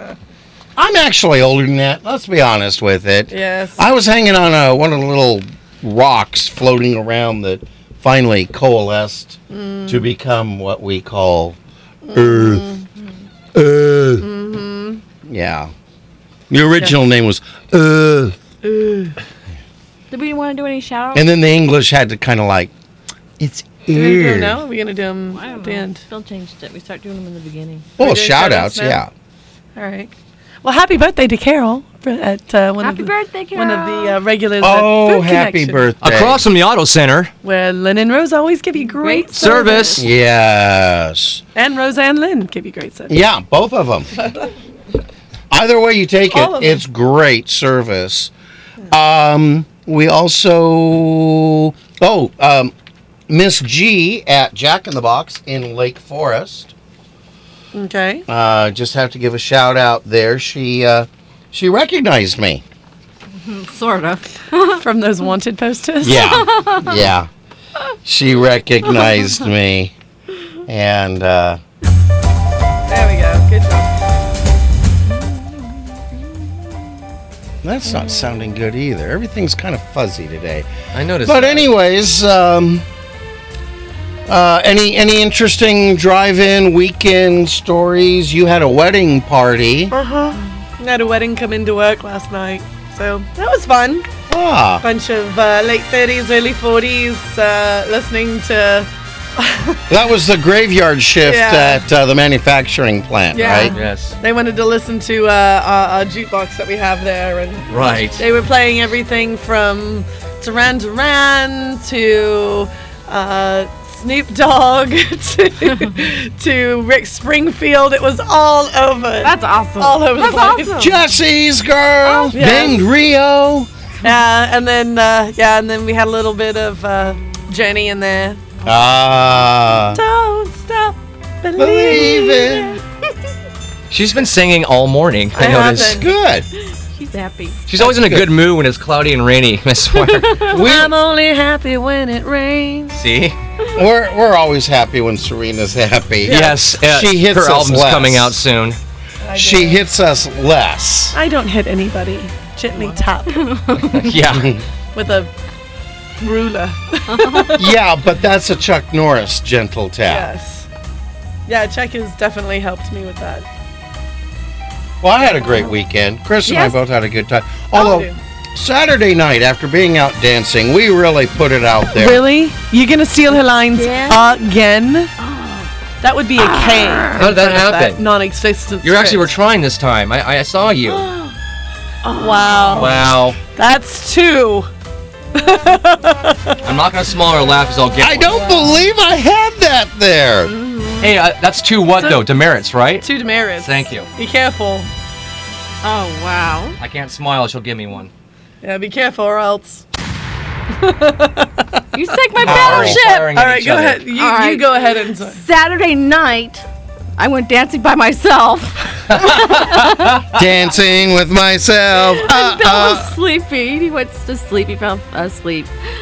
I'm actually older than that. Let's be honest with it. Yes. I was hanging on uh one of the little rocks floating around that finally coalesced Mm. to become what we call Mm-hmm. Earth. Earth. Mm-hmm. Yeah. The original name was Earth. Did we want to do any shout outs? And then the English had to kind of like, it's Earth. Are we going to do them I at don't the know. end? Still changed it. We start doing them in the beginning. Well, We're doing shout outs, shout-outs yeah. now? All right. Well, happy birthday to Carol for- at uh, one Happy of the, birthday, Carol. one of the uh, regulars. at Oh, Food happy Connection, birthday. Across from the auto center, Where Lynn and Rose always give you great, Great service. Yes. and Rose and Lynn give you great service. Yeah, both of them. Either way you take All of it, them. it's great service. Um, we also oh um, Miss G at Jack in the Box in Lake Forest. Okay. Uh, just have to give a shout out there. She uh, she recognized me. Sort of. From those wanted posters. Yeah, yeah. She recognized me, and uh, There we go. Good job. that's not sounding good either. Everything's kind of fuzzy today. I noticed. But that. anyways, um, uh, any any interesting drive-in weekend stories? You had a wedding party. Uh huh. Had a wedding come into work last night, so that was fun. Ah, Bunch of uh, late 30s, early 40s, uh, listening to that was the graveyard shift Yeah. at uh, the manufacturing plant, Yeah. right? Yes. They wanted to listen to uh, our, our jukebox that we have there, and Right. they were playing everything from Duran Duran to uh, Snoop Dogg to, to Rick Springfield. It was all over. That's awesome. all over That's the place. awesome. Jesse's girl, Oh, yes. named Rio. Yeah, and then uh, yeah, and then we had a little bit of uh, Journey in there. Ah, Don't stop believing. believe it. She's been singing all morning. I, I have noticed. been. Good. She's happy. She's always in a good mood when it's cloudy and rainy. I swear. Um, I'm only happy when it rains. See? We're we're always happy when Serena's happy. Yes. uh, She hits her us album's less. coming out soon. She hits us less. I don't hit anybody. Gently tap yeah. with a ruler. yeah, but that's a Chuck Norris gentle tap. Yes. Yeah, Czech has definitely helped me with that. Well, I had a great weekend. Chris and Yes. I both had a good time. Oh, Oh, Although do. Saturday night, after being out dancing, we really put it out there. Really? You're gonna steal her lines Yeah. Oh. Ah. again? That would be a cane. How did that happen? non-existent. You actually were script. trying this time. I, I saw you. wow. Wow. That's two. I'm not gonna smaller laugh as I'll get. I one. don't believe I had that there. Hey, uh, that's two what though? Demerits, right? Two demerits. Thank you. Be careful. Oh, wow. I can't smile. She'll give me one. Yeah, be careful or else. You take my Firing- battleship. Oh, firing at All right, each go other. ahead. You, All you right. go ahead and Saturday night, I went dancing by myself. Dancing with myself. Uh, Bill uh. was sleepy. He went to sleep. He fell asleep.